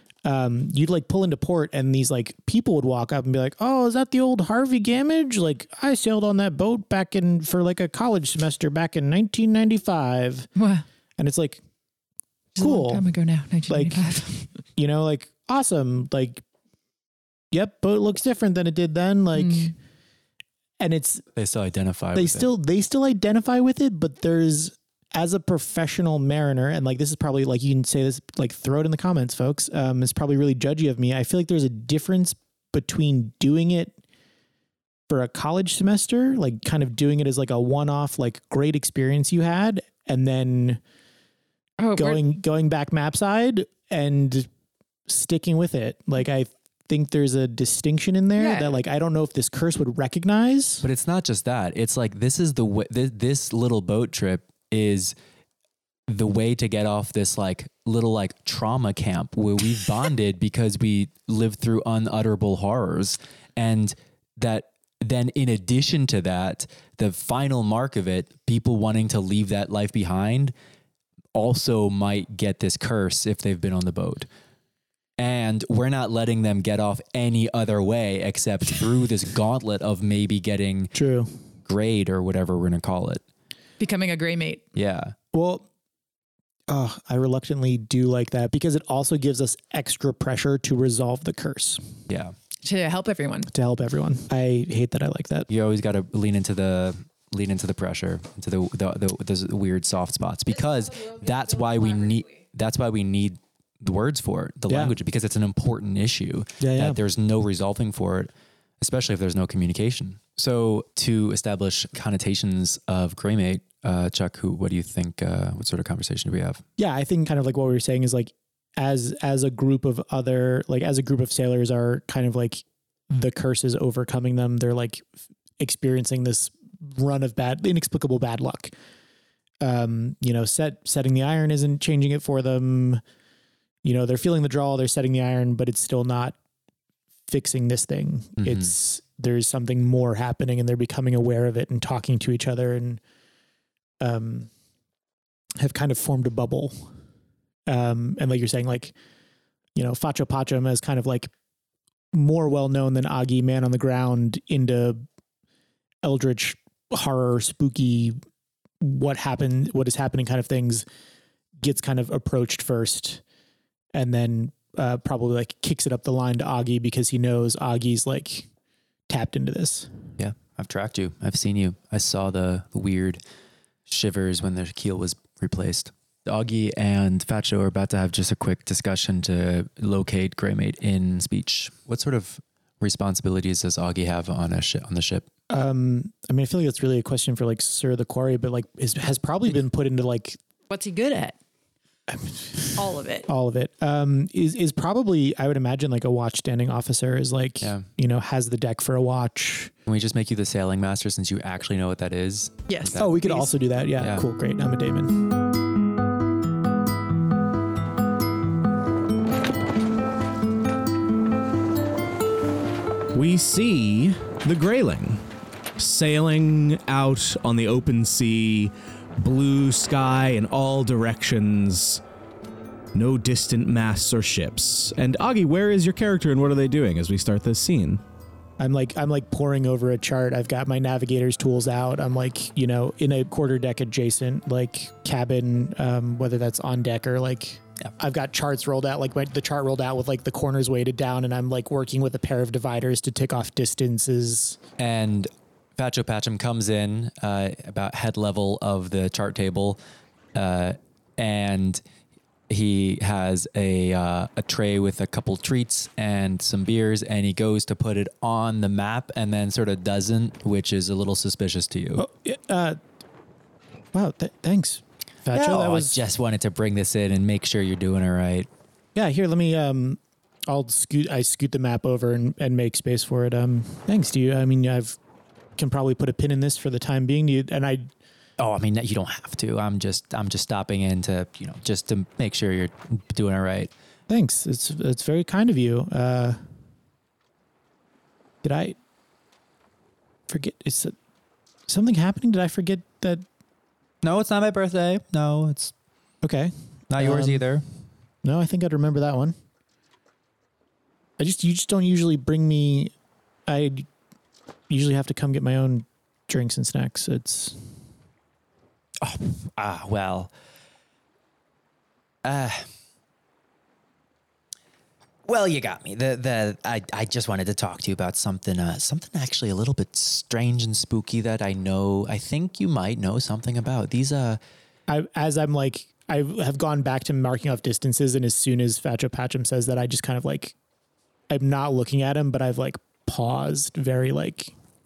Um, you'd like pull into port, and these like people would walk up and be like, "Oh, is that the old Harvey Gamage? Like I sailed on that boat back in for like a college semester back in 1995." Well, And it's like, it's a long Cool. time ago now, 1995. you know, like awesome, like, yep, boat looks different than it did then, like. Mm. And it's They still identify. they with it. still they still identify with it but there's as a professional mariner and like this is probably like you can say this like throw it in the comments folks um it's probably really judgy of me i feel like there's a difference between doing it for a college semester like kind of doing it as like a one-off like great experience you had and then oh, we're- going going back map side and sticking with it like i think there's a distinction in there Yeah. that like i don't know if this curse would recognize But it's not just that. It's like this is the way. This, this little boat trip is the way to get off this like little like trauma camp where we've bonded because we lived through unutterable horrors, and that then in addition to that, the final mark of it, people wanting to leave that life behind, also might get this curse if they've been on the boat. And we're not letting them get off any other way except through this gauntlet of maybe getting true grade or whatever we're going to call it. Becoming a gray mate. Yeah. Well, oh, I reluctantly do like that because it also gives us extra pressure to resolve the curse Yeah. to help everyone. to help everyone. I hate that I like that. You always got to lean into the lean into the pressure, into the the, the those weird soft spots because that's why we need that's why we need the words for it, the Yeah. language because it's an important issue Yeah, yeah. that there's no resolving for it, especially if there's no communication. So to establish connotations of Greymate, uh, Chuck, who what do you think? Uh, what sort of conversation do we have? Yeah, I think kind of like what we were saying is like as as a group of other like as a group of sailors are kind of like the curse is overcoming them. They're like experiencing this run of bad inexplicable bad luck. Um, you know, set setting the iron isn't changing it for them. You know, they're feeling the draw, they're setting the iron, but it's still not fixing this thing. Mhm. It's there's something more happening and they're becoming aware of it and talking to each other and um have kind of formed a bubble. Um, and like you're saying, like, you know, Facio Pacham is kind of like more well known than Oggy, man on the ground, into eldritch horror, spooky, what happened, what is happening kind of things, gets kind of approached first, and then uh, probably like kicks it up the line to Oggy because he knows Oggy's like tapped into this. Yeah, I've tracked you. I've seen you. I saw the weird shivers when the keel was replaced. Oggy and Facio are about to have just a quick discussion to locate Greymate in speech. What sort of responsibilities does Oggy have on a ship on the ship? Um, I mean, I feel like it's really a question for like Sir the Quarry, but like is, has probably been put into like What's he good at? All of it. all of it. Um, is is probably I would imagine like a watch standing officer is like Yeah. you know has the deck for a watch. Can we just make you the sailing master since you actually know what that is? Yes. That- Oh, we could Please. also do that. Yeah, Yeah. cool, great. I'm a Damon. we see the Grayling sailing out on the open sea, blue sky in all directions, no distant masts or ships. And Oggy, where is your character and what are they doing as we start this scene? I'm like I'm like poring over a chart. I've got my navigator's tools out. I'm like you know in a quarter deck adjacent like cabin, um, whether that's on deck or like. Yeah. I've got charts rolled out, like my, the chart rolled out with like the corners weighted down, and I'm like working with a pair of dividers to tick off distances. And Facio Patchum comes in uh, about head level of the chart table, uh, and he has a uh, a tray with a couple treats and some beers, and he goes to put it on the map, and then sort of doesn't, which is a little suspicious to you. Oh, uh, wow, th- thanks, Facio. Oh, that was I just wanted to bring this in and make sure you're doing all right. Yeah, here, let me um I'll scoot I scoot the map over and, and make space for it. Um thanks to you. I mean I've can probably put a pin in this for the time being. You, and I Oh, I mean, you don't have to. I'm just, I'm just stopping in to, you know, just to make sure you're doing it right. thanks. It's it's very kind of you. Uh did I forget is it something happening? Did I forget that No, it's not my birthday. No, it's okay. not yours Um, either. No, I think I'd remember that one. I just you just don't usually bring me I usually have to come get my own drinks and snacks. It's oh, Ah, well. Uh well, you got me. The the I, I just wanted to talk to you about something uh something actually a little bit strange and spooky that I know I think you might know something about. These uh I as I'm like I have gone back to marking off distances, and as soon as Facio Patchum says that, I just kind of like I'm not looking at him, but I've like paused very like.